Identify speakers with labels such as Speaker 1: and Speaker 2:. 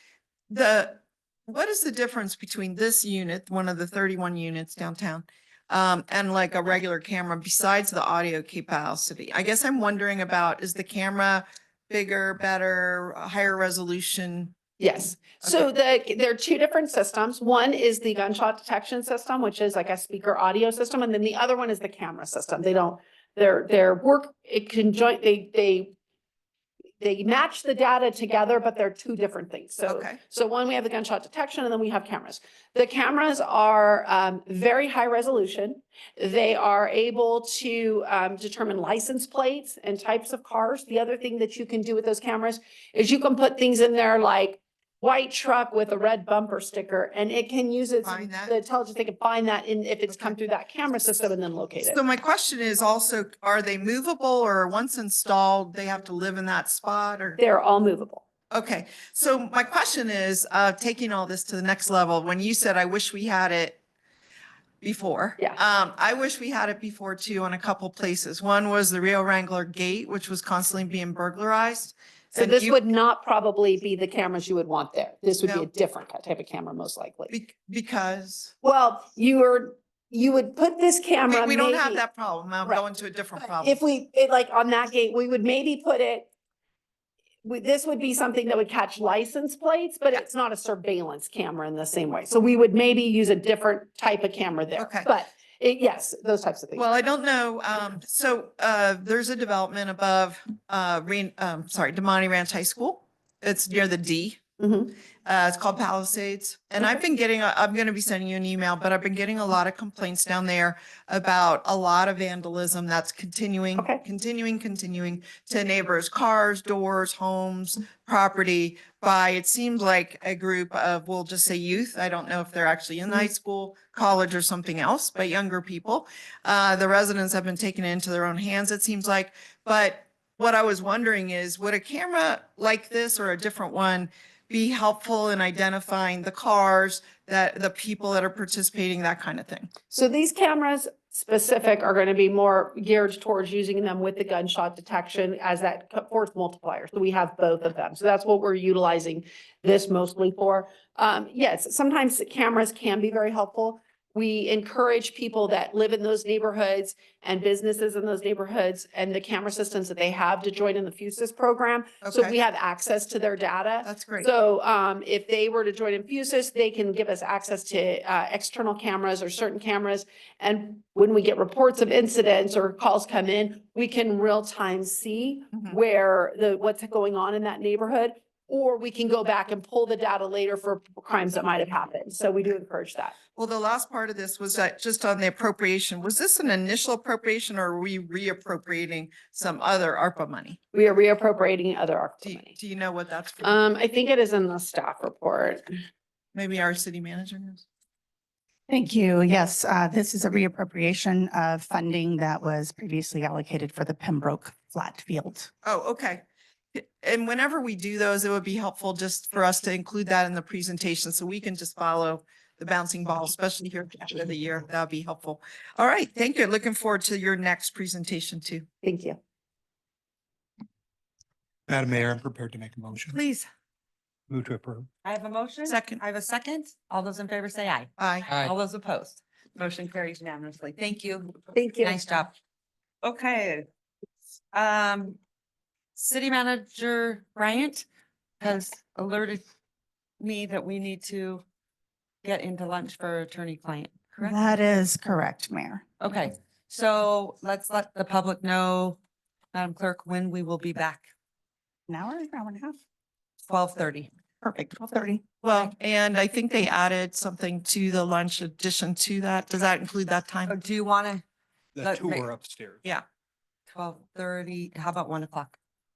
Speaker 1: the, what is the difference between this unit, one of the thirty-one units downtown? Um, and like a regular camera besides the audio capacity? I guess I'm wondering about, is the camera bigger, better, a higher resolution?
Speaker 2: Yes, so the, there are two different systems. One is the gunshot detection system, which is like a speaker audio system, and then the other one is the camera system. They don't, their, their work, it conjoint, they, they they match the data together, but they're two different things. So
Speaker 1: Okay,
Speaker 2: so one, we have the gunshot detection and then we have cameras. The cameras are um, very high resolution. They are able to um, determine license plates and types of cars. The other thing that you can do with those cameras is you can put things in there like white truck with a red bumper sticker and it can use its,
Speaker 1: Find that?
Speaker 2: the intelligence, they can find that in, if it's come
Speaker 1: Okay.
Speaker 2: through that camera system and then locate it.
Speaker 1: so my question is also, are they movable or once installed, they have to live in that spot or?
Speaker 2: They're all movable.
Speaker 1: Okay, so my question is, uh, taking all this to the next level, when you said, I wish we had it before.
Speaker 2: Yeah.
Speaker 1: Um, I wish we had it before too on a couple places. One was the Rio Wrangler Gate, which was constantly being burglarized.
Speaker 2: So
Speaker 1: And
Speaker 2: this
Speaker 1: you-
Speaker 2: would not probably be the cameras you would want there. This would be
Speaker 1: No.
Speaker 2: a different type of camera, most likely.
Speaker 1: be- Because
Speaker 2: Well, you are, you would put this
Speaker 1: we,
Speaker 2: camera
Speaker 1: we don't have
Speaker 2: maybe-
Speaker 1: that problem. I'm
Speaker 2: Right.
Speaker 1: going to a different problem.
Speaker 2: If we, it like on that gate, we would maybe put it, we, this would be something that would catch license plates, but it's not a surveillance camera in the same way. So we would maybe use a different type of camera there.
Speaker 1: Okay.
Speaker 2: But it, yes, those types of things.
Speaker 1: Well, I don't know. Um, so, uh, there's a development above, uh, Ren, um, sorry, Demonte Ranch High School. It's near the D.
Speaker 2: Mhm.
Speaker 1: Uh, it's called Palisades. And I've been getting, I'm going to be sending you an email, but I've been getting a lot of complaints down there about a lot of vandalism that's continuing,
Speaker 2: Okay.
Speaker 1: continuing, continuing to neighbors' cars, doors, homes, property by, it seems like a group of, we'll just say youth. I don't know if they're actually in high school, college or something else, but younger people. Uh, the residents have been taking it into their own hands, it seems like. But what I was wondering is, would a camera like this or a different one be helpful in identifying the cars, that, the people that are participating, that kind of thing?
Speaker 2: So these cameras specific are going to be more geared towards using them with the gunshot detection as that co- force multiplier. So we have both of them. So that's what we're utilizing this mostly for. Um, yes, sometimes the cameras can be very helpful. We encourage people that live in those neighborhoods and businesses in those neighborhoods and the camera systems that they have to join in the FUSIS program. So we
Speaker 1: Okay,
Speaker 2: have access to their data.
Speaker 1: that's great.
Speaker 2: So um, if they were to join Infusus, they can give us access to uh, external cameras or certain cameras. And when we get reports of incidents or calls come in, we can real time see
Speaker 1: Mhm.
Speaker 2: where the, what's going on in that neighborhood. Or we can go back and pull the data later for crimes that might have happened. So we do encourage that.
Speaker 1: Well, the last part of this was that just on the appropriation, was this an initial appropriation or are we reappropriating some other ARPA money?
Speaker 2: We are reappropriating other ARPA
Speaker 1: Do, you-
Speaker 2: money.
Speaker 1: do you know what that's for?
Speaker 2: Um, I think it is in the staff report.
Speaker 1: Maybe our city manager knows?
Speaker 3: Thank you. Yes, uh, this is a reappropriation of funding that was previously allocated for the Pembroke Flat Field.
Speaker 1: Oh, okay. Y- And whenever we do those, it would be helpful just for us to include that in the presentation so we can just follow the bouncing ball, especially here at the end of the year. That'd be helpful. All right, thank you. Looking forward to your next presentation too.
Speaker 2: Thank you.
Speaker 4: Madam Mayor, I'm prepared to make a motion.
Speaker 1: Please.
Speaker 4: Move to approve.
Speaker 5: I have a motion.
Speaker 1: Second.
Speaker 5: I have a second. All those in favor say aye.
Speaker 1: Aye.
Speaker 5: All those opposed. Motion carries unanimously. Thank you.
Speaker 2: Thank you.
Speaker 5: Nice job. Okay. Um, City Manager Bryant has alerted me that we need to get into lunch for attorney-client, correct?
Speaker 3: That is correct, Mayor.
Speaker 5: Okay, so let's let the public know, Madam Clerk, when we will be back.
Speaker 3: An hour, hour and a half?
Speaker 5: Twelve thirty.
Speaker 3: Perfect, twelve thirty.
Speaker 1: Well, and I think they added something to the lunch addition to that. Does that include that time?
Speaker 5: Do you want to,
Speaker 4: The
Speaker 5: Let me-
Speaker 4: tour upstairs.
Speaker 5: twelve thirty, how about one o'clock?